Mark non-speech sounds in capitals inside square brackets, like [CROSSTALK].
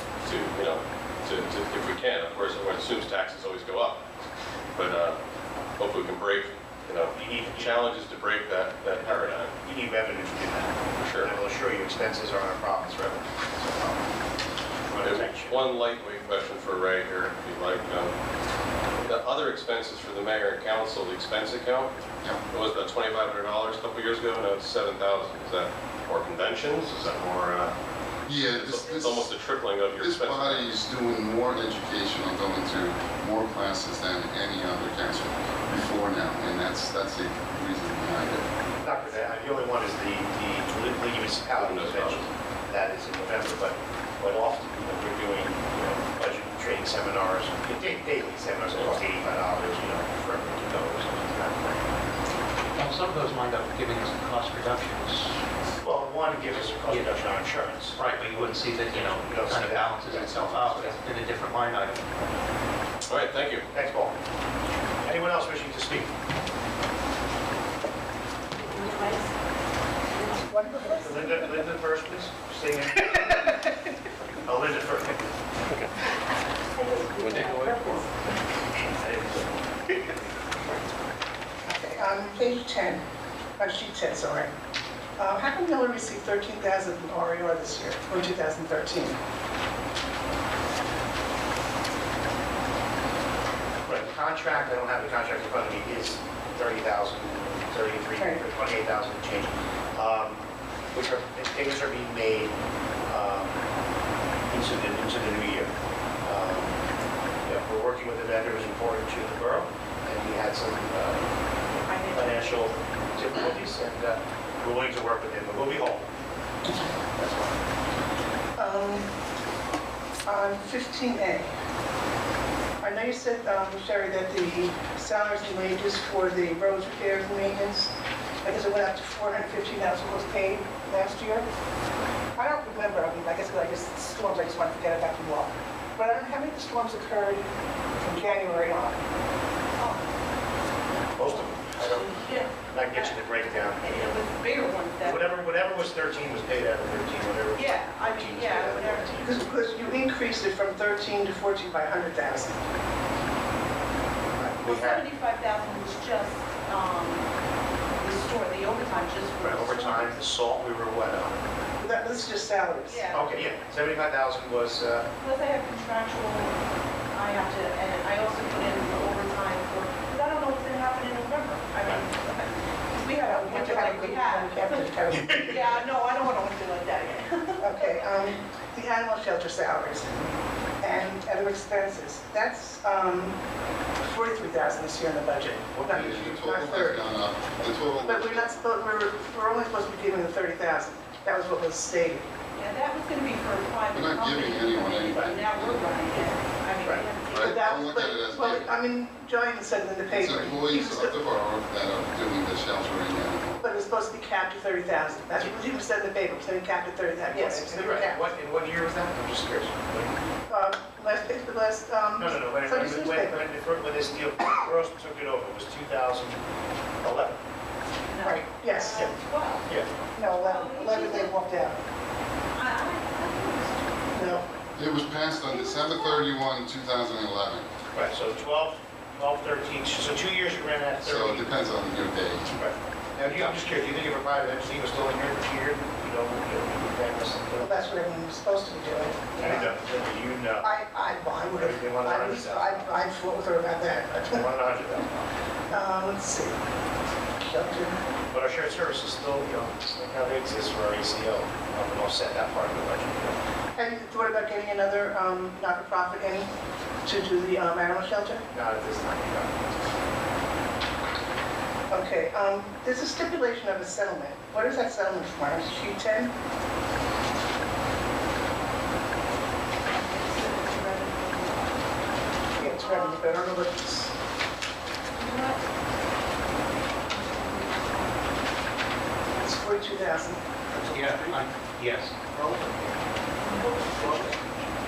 to, you know, to, to, if we can, of course, everyone assumes taxes always go up. But, uh, hopefully we can break, you know, You need- challenge is to break that, that paradigm, You need revenue to do that. for sure. I will assure you, expenses are our problems, revenue. is our problem. There's One lightweight question for Ray here, if you'd like. Um, The other expenses for the mayor and council, the expense account, it was about twenty-five hundred dollars a couple years ago, now it's seven thousand. Is that more conventions? Is that more, uh, Yeah, this, it's this, it's almost a tripling of your this body expenses. is doing more education on going to more classes than any other council before now, and that's, that's the reason behind it. Not for that, the only one is the, the the municipality convention, that is in November, but, but often, you know, we're doing, you know, budget training seminars, da- daily seminars, that cost eighty-five dollars, you know, for everyone to go or something like that. Well, some of those wind up giving us cost reductions. Well, one gives us a cost reduction on insurance. Right, but you wouldn't see that, you know, it kind of balances itself out in a different line item. All right, thank you. Thanks, Paul. Anyone else wishing to speak? Linda, Linda first, please, stay in. Oh, Linda first. Okay, on Um, page 10, uh, sheet 10, sorry. Uh, How come we only received 13,000 from RER this year, or 2013? Right, the contract, I don't have the contract in front of me, is 30,000, 33, Right. 28,000 and change, um, which are, payments are being made um, into the, into the new year. Um, yeah, We're working with the vendors important to the borough, and we had some uh, financial difficulties, and uh, we're willing to work with them, but we'll be whole. That's fine. Um, On 15A, I know you said, um, Sherry, that the salaries and wages for the roads repairs and maintenance, I guess it went up to 415,000 was paid last year. I don't remember, I mean, I guess, I guess storms, I just want to forget about the wall. But I don't know how many of the storms occurred from January on. Most of them, I don't, Yeah, I can get you the breakdown. and it was bigger ones that, Whatever, whatever was 13 was paid out of 13, whatever. yeah, I mean, yeah, whatever. Because, because you increased it from 13 to 14 by 100,000. We Well, had, seventy-five thousand was just, um, the store, the overtime just for the over store. time, the salt, we were what, uh, That, this is just salaries. Yeah. okay, yeah, 75,000 was, uh, Plus I have contractual, I have to, and I also put in the overtime for, because I don't know what's gonna happen in November. I mean, we had a winter like we had. [LAUGHS] Yeah, no, I don't want a winter like that again. Okay, um, the animal shelter salaries and other expenses, that's, um, 43,000 this year in the budget. The Not- total Not has 30. gone up, the total. But we're not supposed, we're, we're only supposed to be giving the 30,000. That was what was stated. Yeah, that was gonna be for a private We're not company. giving anyone anything. But now we're running it. I mean, we Right. have to- Right. But that, don't look but, at it as well, big. I mean, Joanne said it in the It's paper. employees of the borough that are doing the sheltering and. But it's supposed to be capped at 30,000. That's what you said in the paper, it's gonna be capped at 30,000. Yes, it's gonna be right, capped. what, in what year was that? I'm just curious. Um, last, page- the last, um, No, no, no, when, Sunday's when, newspaper. when, when, when this deal, Gross took it over, it was 2011. no. Right, yes. Uh, Twelve. Yeah. No, 11, 11 they walked out. No, It was passed on December 31, 2011, Right, so 12, 12, 13, so two years you ran out of so 30. it depends on your day. Right. Now, do you, I'm just curious, do you think if a private entity was still in here for two years, you know, you know, you'd pay us? well, that's what everyone was supposed to be doing. You know, I, I, well, I would They have, want I was, I, I fought with her about [LAUGHS] that. 100,000. Uh, let's see. Shelter. But our shared services still, you know, how they exist for our ACO, um, and offset that part of the budget. Have you thought about getting another, um, not-for-profit in to do the, um, animal shelter? Not at this time, you know. Okay, um, there's a stipulation of a settlement. What is that settlement for? Is it sheet 10? Yeah, it's revenue, but I don't know what it's, it's 42,000. Yeah, I- yes, Oh,